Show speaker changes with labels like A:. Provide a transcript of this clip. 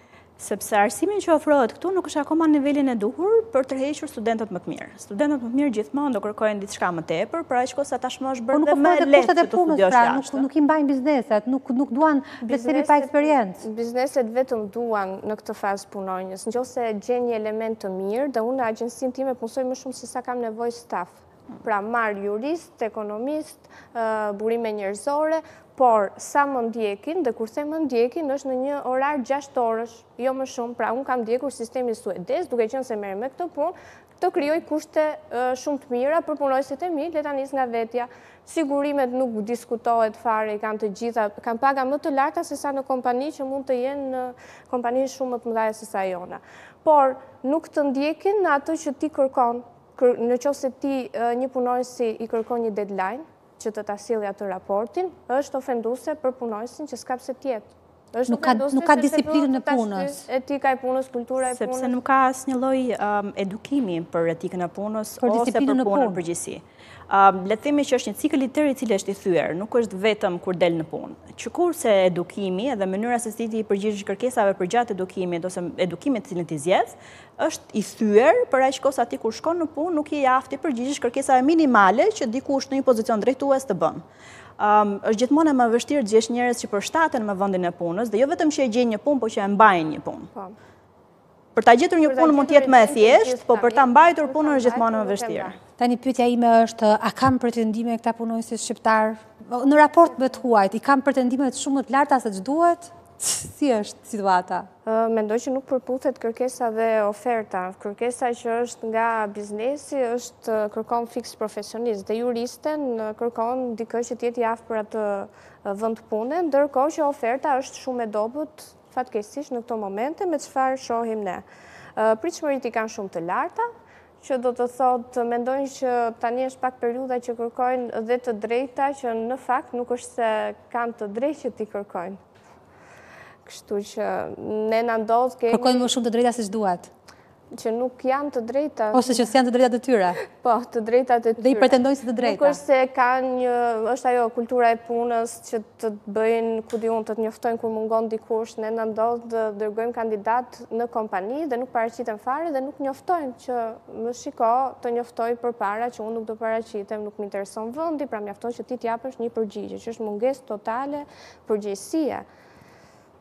A: Sepse arsimi që ofrohet këtu nuk është akoma në nivelin e duhur për të tërhequr studentët më të mirë. Studentët më të mirë gjithmonë do kërkojnë diçka më tepër, për aq kohë sa tashmë është bërë po dhe më e lehtë të studiosh pra, jashtë.
B: Nuk i mbajnë bizneset, nuk duan të themi pa eksperiencë.
C: Bizneset vetëm duan në këtë fazë punonjës. Në qoftë se gjen një element të mirë dhe unë në agjencinë time punësoj më shumë se sa kam nevojë staf. pra marr juristë, ekonomistë, burime njerëzore, por sa më ndjekin, dhe kur them më ndjekin, është në një orar 6 orësh, jo më shumë, pra unë kam ndjekur sistemin suedez, duke qenë se merrem me këtë punë, të krijoj kushte shumë të mira për punonjësit e mi, le ta nis nga vetja. Sigurimet nuk diskutohet fare, i kanë të gjitha, kanë paga më të larta se sa në kompani që mund të jenë në kompani shumë më të mëdha se sa jona. Por, nuk të ndjekin në atë që ti kërkon, Në qoftë se ti një punonjësi i kërkon një deadline që të ta sjellë atë raportin, është ofenduese për punonjësin që s'ka pse të jetë.
B: Është nuk ka nuk ka disiplinë në punë.
C: Etika e punës, kultura e punës.
A: Sepse nuk ka asnjë lloj um, edukimi për etikën e punës për ose për punën në përgjithësi. Um, le të themi që është një cikël i tërë i cili është i thyer, nuk është vetëm kur del në punë. Që kur se edukimi edhe mënyra se si ti përgjigjesh kërkesave përgjatë edukimit ose edukimit të cilin ti zgjedh, është i thyer për aq kohë sa ti kur shkon në punë nuk je i aftë t'i përgjigjesh kërkesave minimale që dikush në një pozicion drejtues të bën. Um, është gjithmonë më e vështirë të gjesh njerëz që përshtaten me vendin e punës dhe jo vetëm që e gjejnë një punë, por që e mbajnë një punë. Po. Për ta gjetur një punë mund të jetë më e thjeshtë, por për ta mbajtur punën është gjithmonë më e
B: vështirë. Tani pyetja ime është, a kanë pretendime këta punonjësit shqiptar në raport me të huajt? I kanë pretendimet shumë më të larta se ç'duhet? Si është situata?
C: Mendoj që nuk përputhet kërkesa dhe oferta. Kërkesa që është nga biznesi është kërkon fiks profesionist dhe juristen kërkon dikë që të jetë i aftë për atë vend pune, ndërkohë që oferta është shumë e dobët fatkeqësisht në këto momente me çfarë shohim ne. Pritshmëritë i kanë shumë të larta, që do të thotë mendojnë që tani është pak periudha që kërkojnë dhe të drejta që në fakt nuk është se kanë të drejtë që t'i kërkojnë. Kështu që ne na ndodh kemi
B: kërkojnë më shumë të drejta se ç'duhet.
C: Që nuk janë të drejta.
B: Ose që s'janë të drejta të tyre.
C: Po, të drejta të tyre.
B: Dhe i pretendojnë si të drejta.
C: Nuk është se kanë një, është ajo kultura e punës që të të bëjnë, ku di unë, të të njoftojnë kur mungon dikush, ne na ndodh dhe dërgojmë kandidatë në kompani dhe nuk paraqiten fare dhe nuk njoftojnë që më shiko të njoftoj përpara që unë nuk do paraqitem, nuk më intereson vendi, pra mjafton që ti të japësh një përgjigje, që është mungesë totale përgjegjësie.